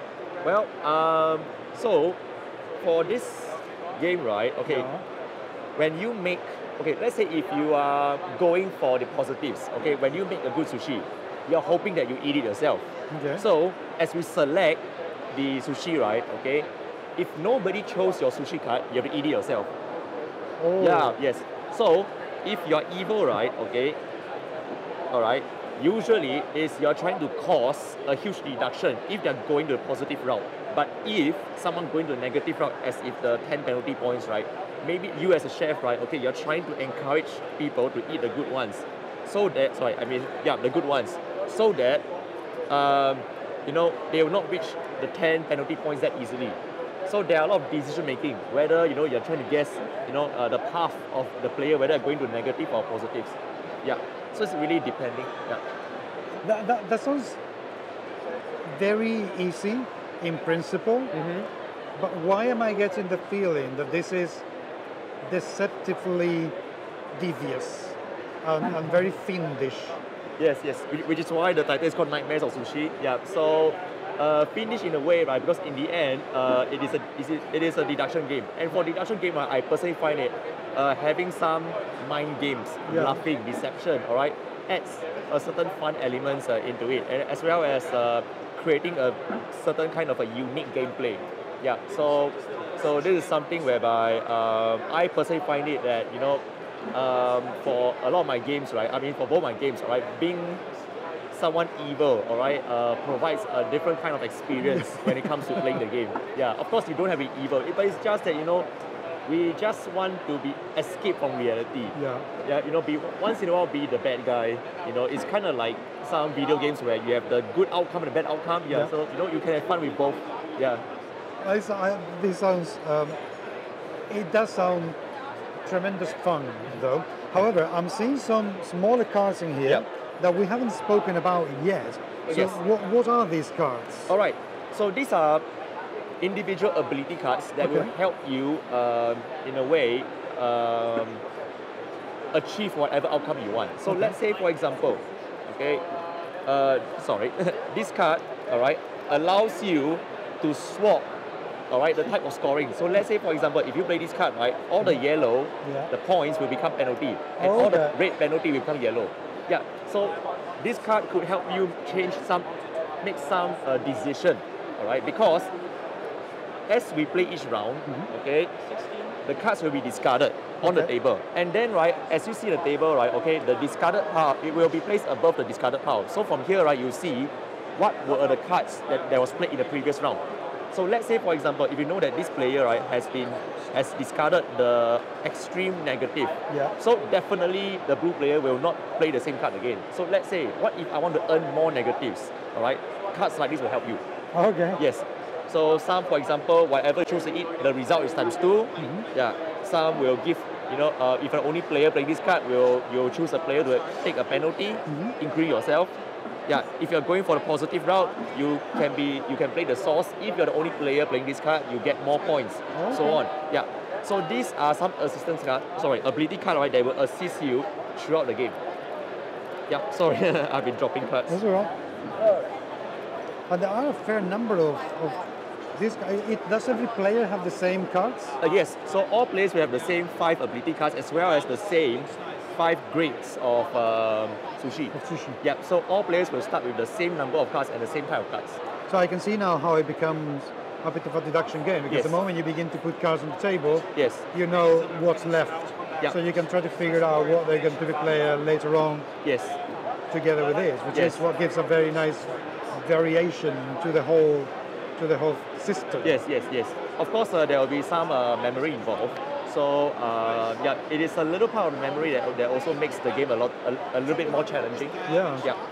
Well, um, so for this game, right? Okay, Yeah. when you make okay, let's say if you are going for the positives, okay, when you make a good sushi, you're hoping that you eat it yourself. Okay. So as we select the sushi, right? Okay, if nobody chose your sushi card, you have to eat it yourself. oh. Yeah, yes. So if you're evil, right, okay, all right, usually is you're trying to cause a huge deduction if they're going to the positive route. But if someone going to the negative route, as if the 10 penalty points, right, maybe you as a chef, right, okay, you're trying to encourage people to eat the good ones. So that, sorry, I mean, yeah, the good ones. So that, um, you know, they will not reach the 10 penalty points that easily. So there are a lot of decision making, whether you know you're trying to guess, you know, uh, the path of the player, whether they're going to negative or positives. Yeah. So it's really depending. Yeah. That, that, that sounds very easy in principle, but why am I getting the feeling that this is deceptively devious and, and very fiendish. Yes, yes, which is why the title is called Nightmares of Sushi. Yeah, so uh, finish in a way, right? Because in the end, uh, it is a it is- it is a deduction game, and for deduction game, right, I personally find it uh, having some mind games, Yeah. bluffing, deception, all right, adds a certain fun elements uh, into it, and as well as uh, creating a certain kind of a unique gameplay. Yeah, so so this is something whereby um, I personally find it that you know um, for a lot of my games, right? I mean, for both my games, right? Being someone evil, all right, uh, provides a different kind of experience when it comes to playing the game. Yeah, of course you don't have to be evil, but it's just that you know, we just want to be escape from reality. Yeah. Yeah, you know, be once in a while be the bad guy. You know, it's kind of like some video games where you have the good outcome and the bad outcome. Yeah, Yeah. so you know you can have fun with both. Yeah. I, I, this sounds, um, it does sound tremendous fun though. However, I'm seeing some smaller cards in here Yep. that we haven't spoken about yet. So Yes. what, what are these cards? All right. So these are individual ability cards that will help you, um, in a way, um, achieve whatever outcome you want. So Okay. let's say, for example, okay, uh, sorry, this card, all right, allows you to swap, all right, the type of scoring. So let's say, for example, if you play this card, right, all the yellow, Yeah. the points will become penalty, and Oh, all the red penalty will become yellow. Yeah. So this card could help you change some, make some uh, decision, all right, because as we play each round, mm-hmm. okay, the cards will be discarded on the table. And then, right, as you see the table, right, okay, the discarded pile, it will be placed above the discarded pile. So from here, right, you see what were the cards that, that was played in the previous round. So let's say, for example, if you know that this player, right, has been, has discarded the extreme negative. Yeah. So definitely the blue player will not play the same card again. So let's say, what if I want to earn more negatives, all right? Cards like this will help you. Okay. Yes. So some, for example, whatever you choose to eat, the result is times 2 Mm-hmm. Yeah. Some will give, you know, uh, if you're only player playing this card, will you'll choose a player to take a penalty, Mm-hmm. increase yourself. Yeah. If you're going for the positive route, you can be you can play the source. If you're the only player playing this card, you get more points. So on. Yeah. So these are some assistance card, sorry, ability card, right, that will assist you throughout the game. Yeah, sorry, I've been dropping cards. That's all right. And there are a fair number of, of this. It, does every player have the same cards? Uh, yes, so all players will have the same five ability cards as well as the same five grades of um, sushi. Of sushi. Yep, so all players will start with the same number of cards and the same type of cards. So I can see now how it becomes a bit of a deduction game because Yes. the moment you begin to put cards on the table, Yes, you know what's left. Yeah. So you can try to figure out what they're going to be play uh, later on yes, together with this, which Yes. is what gives a very nice variation to the whole to the whole system. yes, yes, yes. Of course, uh, there will be some uh, memory involved. So uh, yeah, it is a little part of the memory that, that also makes the game a lot a, a little bit more challenging. Yeah. Yeah.